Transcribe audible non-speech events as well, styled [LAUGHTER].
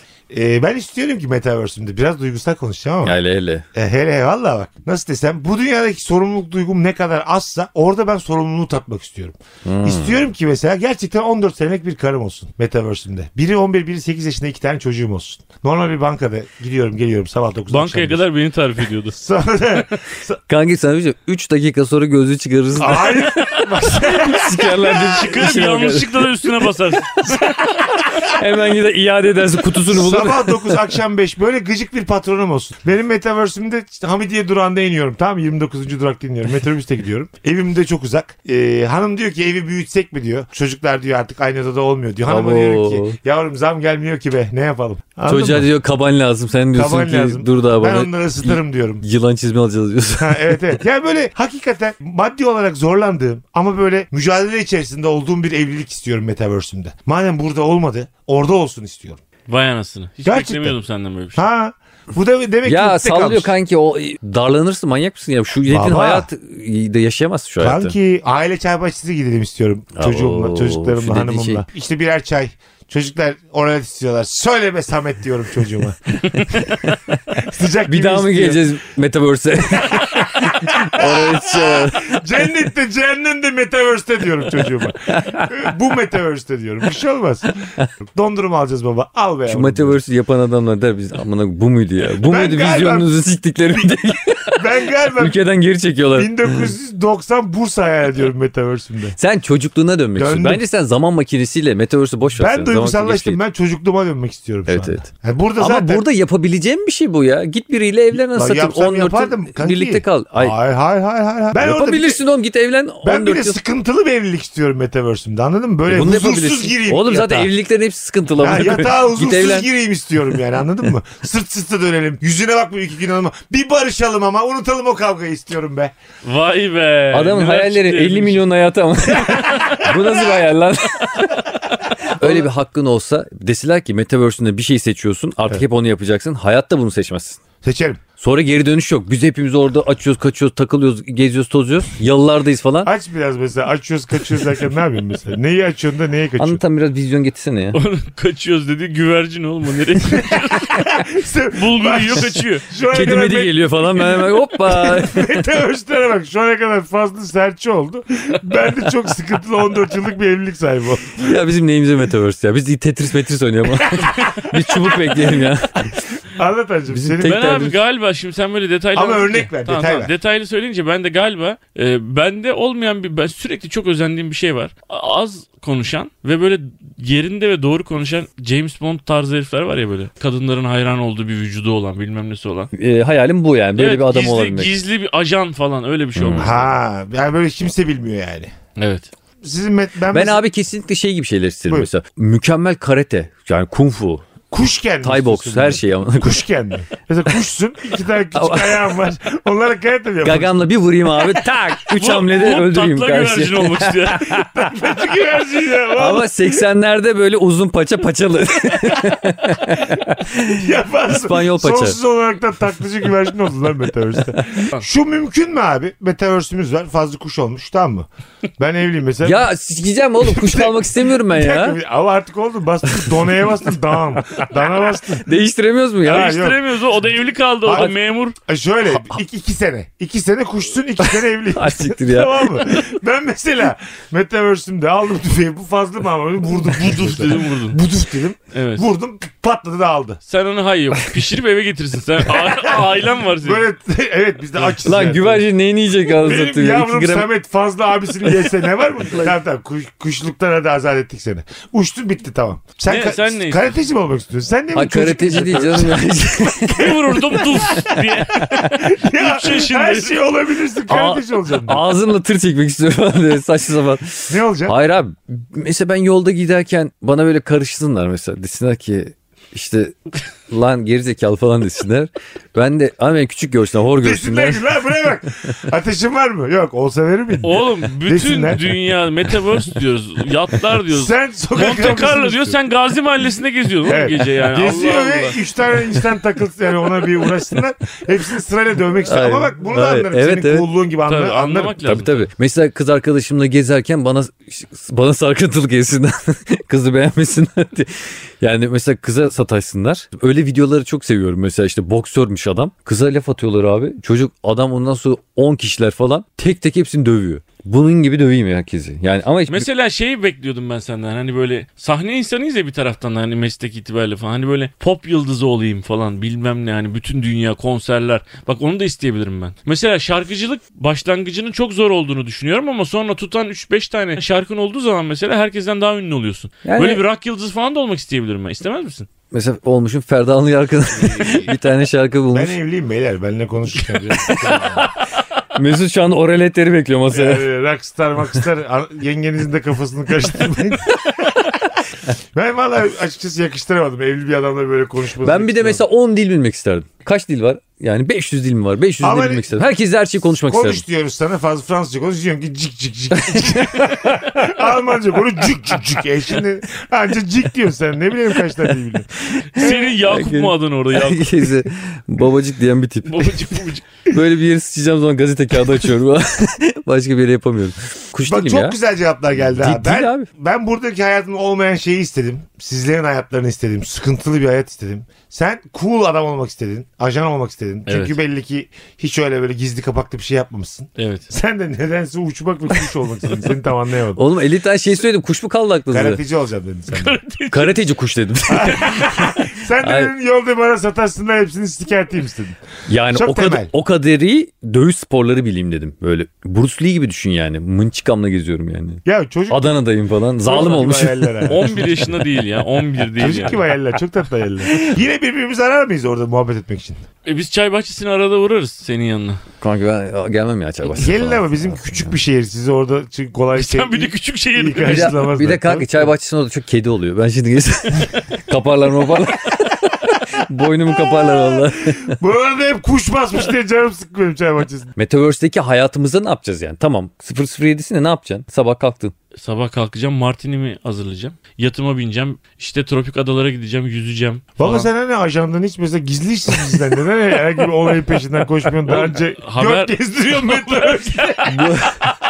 Ee, ben istiyorum ki Metaverse'ümde biraz duygusal konuşacağım ama. Hele hele. E, hele valla bak nasıl desem bu dünyadaki sorumluluk duygum ne kadar azsa orada ben sorumluluğu tatmak istiyorum. İstiyorum ki mesela gerçekten 14 senelik bir karım olsun Metaverse'ümde. Biri 11 biri 8 yaşında iki tane çocuğum olsun. Normal bir bankada gidiyorum geliyorum sabah 9'da. Bankaya kadar beni tarif ediyordu. Sonra [LAUGHS] Kanki sana bir şey 3 dakika sonra gözü çıkarırsın. hayır [LAUGHS] Sikerler diye şey Çıkarıp işine bakar. yanlışlıkla da üstüne basarsın. Hemen gider iade edersin kutusunu bulur. sabah 9 akşam 5 böyle gıcık bir patronum olsun. Benim Metaverse'ümde işte Hamidiye durağında iniyorum tamam mı? 29. durakta iniyorum. Metrobüste gidiyorum. [LAUGHS] Evim de çok uzak. Ee, hanım diyor ki evi büyütsek mi diyor. Çocuklar diyor artık aynı odada olmuyor diyor. Hanıma Abo. diyorum ki yavrum zam gelmiyor ki be ne yapalım. Anladın Çocuğa mı? diyor kaban lazım. Sen diyorsun Taban ki lazım. dur daha Ben bana onları ısıtırım diyorum. yılan çizme alacağız diyorsun. Ha, evet evet. Yani böyle hakikaten maddi olarak zorlandığım ama böyle mücadele içerisinde olduğum bir evlilik istiyorum Metaverse'ümde. Madem burada olmadı orada olsun istiyorum. Vay anasını. Hiç Gerçekten. beklemiyordum senden böyle bir şey. Ha bu da demek ki ya ukde sallıyor kalmış. kanki o e, darlanırsın manyak mısın ya şu milletin Baba. hayatı da yaşayamaz şu hayatı. Kanki aile çay bahçesi gidelim istiyorum. Aa, Çocuğumla, oo, şu çocuklarımla, dediğin hanımımla. şey. İşte birer çay. Çocuklar oralet istiyorlar. Söyle be Samet diyorum [LAUGHS] çocuğuma. Sıcak Bir gibi daha mı istiyor. geleceğiz [LAUGHS] Metaverse'e? Oraya hiç- Cennette, cehennemde, metaverse'te diyorum [LAUGHS] çocuğuma. Bu metaverse'te diyorum. Bir şey olmaz. Dondurma alacağız baba. Al be Şu yavrum. Metaverse'i yapan adamlar der biz amına bu muydu ya? Bu Ben muydu galiba- vizyonunuzu siktikleri diye [LAUGHS] Ben galiba ülkeden geri çekiyorlar. 1990 Bursa hayal ediyorum metaverse'ümde. Sen çocukluğuna dönmek Döndüm. istiyorsun. Bence sen zaman makinesiyle Metaverse'i boş ver. sen. Ben Zaman makinesi duygusallaştım. değil. Ben çocukluğuma dönmek istiyorum şu Evet, anda. evet. Yani burada Ama zaten... burada yapabileceğim bir şey bu ya. Git biriyle evlen Lan anasını yapsam satayım. 14 yapardım kanki. birlikte kal. Ay, Hayır hayır hayır hayır. hayır. Ben orada bir- şey- yapabilirsin oğlum git evlen. Ben bir 14 de yıl. E, sıkıntılı bir evlilik istiyorum Metaverse'ümde anladın mı? Böyle Bunu da huzursuz yapabilirsin. gireyim. Oğlum zaten yatağa. evliliklerin hepsi sıkıntılı. Ha, Amına koyayım. yatağa huzursuz git evlen. gireyim istiyorum yani anladın [LAUGHS] mı? Sırt sırta dönelim. Yüzüne bakma iki gün hanıma. Bir barışalım ama unutalım o kavgayı istiyorum be. Vay be. Adamın Neler hayalleri çıktı 50 elimize. milyon hayatı [LAUGHS] ama. Bu nasıl bir hayal lan? Öyle bir hakkın olsa deseler ki Metaverse'ünde bir şey seçiyorsun artık hep onu yapacaksın. Hayatta bunu seçmezsin. Seçerim. Sonra geri dönüş yok. Biz hepimiz orada açıyoruz, kaçıyoruz, takılıyoruz, geziyoruz, tozuyoruz. Yalılardayız falan. Aç biraz mesela. Açıyoruz kaçıyoruz derken ne yapıyorsun mesela? Neyi açıyorsun da neye kaçıyorsun? Anlatan biraz vizyon getirsene ya. [LAUGHS] Oğlum kaçıyoruz dedi. Güvercin oğlum o nereye? Sen- Bulgur Bak, yiyor kaçıyor. [LAUGHS] Şu ana Kedi kadar medi met- geliyor falan. Ben hemen [LAUGHS] hoppa. Metaverse'lere bak. Şu ana kadar fazla serçe oldu. Ben de çok sıkıntılı 14 yıllık bir evlilik sahibi oldum. ya bizim neyimize Metaverse ya. Biz Tetris Metris [LAUGHS] oynayalım. Biz çubuk bekleyelim ya. Anlat hacım. Bizim Senin tek- Ben abi derdimiz- galiba şimdi sen böyle detaylı Ama anlattın örnek ya. ver, detay ver. Detaylı söyleyince ben de galiba e, bende olmayan bir ben sürekli çok özendiğim bir şey var. A- Az konuşan ve böyle yerinde ve doğru konuşan James Bond tarzı herifler var ya böyle. Kadınların hayran olduğu bir vücudu olan, bilmem nesi olan. Ee, hayalim bu yani. Böyle Evet, bir adam Hmm. gizli, olabilmek. Gizli bir ajan falan öyle bir şey olmaz. Ha, yani böyle kimse bilmiyor yani. Evet. Sizin met- ben, Ben mesela- abi kesinlikle şey gibi şeyler isterim Buyur. mesela. Mükemmel karate yani kung fu Kuş kendi. Thai box her şey ama. [LAUGHS] Kuş kendi. Mesela kuşsun. iki tane küçük ayağın var. Onlara karate mi yapıyorsun? Gagamla bir vurayım abi [LAUGHS] tak. Üç hamlede öldüreyim tatlı güvercin karşı. olmak [LAUGHS] istiyor. Çünkü her şey ya. Ama 80'lerde böyle uzun [LAUGHS] paça paçalı. Yaparsın. İspanyol paça. Sonsuz olarak da taklacı güvercin oldu lan [LAUGHS] Metaverse'de. Şu mümkün mü abi? Metaverse'ümüz var. Fazla kuş olmuş tamam mı? Ben evliyim mesela. ya sikeceğim oğlum kuş kalmak istemiyorum ben Bir dakika, ya. bir- Ama artık oldu. Bastın donaya bastın. Dam. Dana bastın. Değiştiremiyoruz mu ya? Ha, yok. Değiştiremiyoruz. o. O da evli kaldı. O da Hayır. memur. E Şöyle iki, iki sene. iki sene kuşsun iki sene [LAUGHS] evliyim. Ay siktir ya. tamam mı? Ben mesela Metaverse'ümde aldım tüfeği bu fazla mı ama [LAUGHS] vurdum. Vurdum Buduf dedim vurdun. Buduf dedim. Evet. Vurdum patladı da aldı. Sen onu hayır yok. Pişirip eve getirsin. Sen a- [LAUGHS] ailen var senin. Böyle [LAUGHS] evet biz de açız. Lan yani. güvercin neyini yiyecek anasını Benim satayım. yavrum İki gram Samet fazla abisini yese ne [LAUGHS] var mı? tamam tamam kuş, kuşluktan hadi azat ettik seni. Uçtun bitti tamam. Sen, Ne, ka- sen ne karateci mi olmak istiyorsun? Sen ne Ha, mi çocuk? karateci değil [LAUGHS] canım. ya. Bir vururdum duf diye. Ya, Üç yaşındayım. her şey olabilirsin. Karateci olacaksın. Ağzımla tır çekmek istiyorum falan diye saçma sapan. ne olacak? Hayır abi mesela ben yolda giderken bana böyle karışsınlar mesela desinler ki işte lan gerizekalı falan desinler. Ben de abi beni küçük görsünler hor Desinler görsünler. ki lan buraya [LAUGHS] bak. Ateşin var mı? Yok olsa verir miydin? [LAUGHS] Oğlum bütün Desinler. dünya metaverse diyoruz. Yatlar diyoruz. Sen sokak Monte kavgasını Carlo diyor istiyorsun. sen Gazi Mahallesi'nde geziyorsun oğlum Evet. gece yani. [LAUGHS] Geziyor Allah ve Allah. üç tane insan takılsın yani ona bir uğraşsınlar. Hepsini sırayla dövmek istiyor. Ama Aynen. bak bunu da Aynen. anlarım. Evet, Senin evet. coolluğun gibi anlar, Tabii, anlarım. anlamak lazım. Tabii tabii. Mesela kız arkadaşımla gezerken bana bana sarkıntılı gelsinler. [LAUGHS] Kızı beğenmesinler diye. Yani mesela kıza sataşsınlar. Öyle videoları çok seviyorum. Mesela işte boksörmüş adam. Kıza laf atıyorlar abi. Çocuk adam ondan sonra 10 kişiler falan tek tek hepsini dövüyor. Bunun gibi döveyim ya herkesi. Yani ama hiç Mesela şeyi bekliyordum ben senden hani böyle sahne insanıyız ya bir taraftan da hani meslek itibariyle falan hani böyle pop yıldızı olayım falan bilmem ne hani bütün dünya konserler bak onu da isteyebilirim ben. Mesela şarkıcılık başlangıcının çok zor olduğunu düşünüyorum ama sonra tutan 3-5 tane şarkın olduğu zaman mesela herkesten daha ünlü oluyorsun. Yani- Böyle bir rock yıldızı falan da olmak isteyebilirim ben istemez misin? mesela olmuşum Ferda Anlı arkadaş [LAUGHS] bir tane şarkı bulmuş. Ben evliyim beyler. Benimle konuşurken. [LAUGHS] biraz- Mesut şu anda oraletleri bekliyor masaya. Yani rockstar rockstar an- yengenizin de kafasını [LAUGHS] karıştırmayın. ben valla açıkçası yakıştıramadım evli bir adamla böyle konuşmasını. Ben bir de yakıştıramadım. mesela 10 dil bilmek isterdim. Kaç dil var? Yani 500 dil mi var? 500 Ama- hani dil bilmek isterdim. Herkesle her şeyi konuşmak Konuş isterdim. [LAUGHS] diyoruz sana fazla Fransızca konuş diyorsun ki cik cik [LAUGHS] cik. cik. Almanca konuş cik cik cik. E şimdi anca cik diyorsun sen ne bileyim kaç tane dil [LAUGHS] biliyorsun. Senin Yakup mu adın orada Yakup? Herkese babacık diyen bir tip. Babacık babacık. Böyle bir yeri sıçacağım zaman gazete kağıdı açıyorum. [LAUGHS] Başka bir yere yapamıyorum. Kuş Bak değilim çok ya. güzel cevaplar geldi ha. Değil- değil Ben, abi. ben buradaki hayatımda olmayan şeyi istedim. Sizlerin hayatlarını istedim. Sıkıntılı bir hayat istedim. Sen cool adam olmak istedin. Ajan olmak istedin. Çünkü Evet. belli ki hiç öyle böyle gizli kapaklı bir şey yapmamışsın. [LAUGHS] Evet. Sen de nedense uçmak ve kuş olmak istedin. Seni tam [LAUGHS] anlayamadım. Oğlum 50 tane şey söyledim. Kuş mu kaldı aklınızda? Karateci olacağım dedin sen. [LAUGHS] de. Karateci [LAUGHS] kuş dedim. sen de Ay. dedin yolda bana sataşsınlar hepsini sikerteyim istedin. yani Çok o kadar temel. o kaderi dövüş sporları bileyim dedim. Böyle Bruce Lee gibi düşün yani. Mınçıkamla geziyorum yani. Ya çocuk Adana'dayım falan. Zalim gibi olmuş. hayaller [LAUGHS] ha. 11 yaşında değil ya 11 değil Çocuk gibi yani. hayaller. Çok tatlı hayaller. Yine birbirimizi arar mıyız orada muhabbet etmek için? E biz çay bahçesini arada uğrarız senin yanına. Kanka ben gelmem ya Çaybaşı'na E, Gelin falan. ama bizim küçük bir şehir. Sizi orada çünkü kolay şey. Sen bir [LAUGHS] de küçük iyi şehir. Bir de, karşılamazlar. bir de kanka çay bahçesinde orada çok kedi oluyor. Ben şimdi gezeyim. [LAUGHS] kaparlar maparlar. [LAUGHS] Boynumu kaparlar valla. Buralarda hep kuş basmış diye canım sıkmıyorum çay bahçesinde. Metaverse'deki hayatımızda ne yapacağız yani? Tamam 007'sinde ne yapacaksın? Sabah kalktın. Sabah kalkacağım martinimi hazırlayacağım. Yatıma bineceğim. İşte tropik adalara gideceğim yüzeceğim. Baba falan. sen hani ajandan hiç mesela gizli işsiz bizden. Neden hani herhangi bir olayın peşinden koşmuyorsun? Daha önce haber- göt gezdiriyorsun [LAUGHS] metrobüste.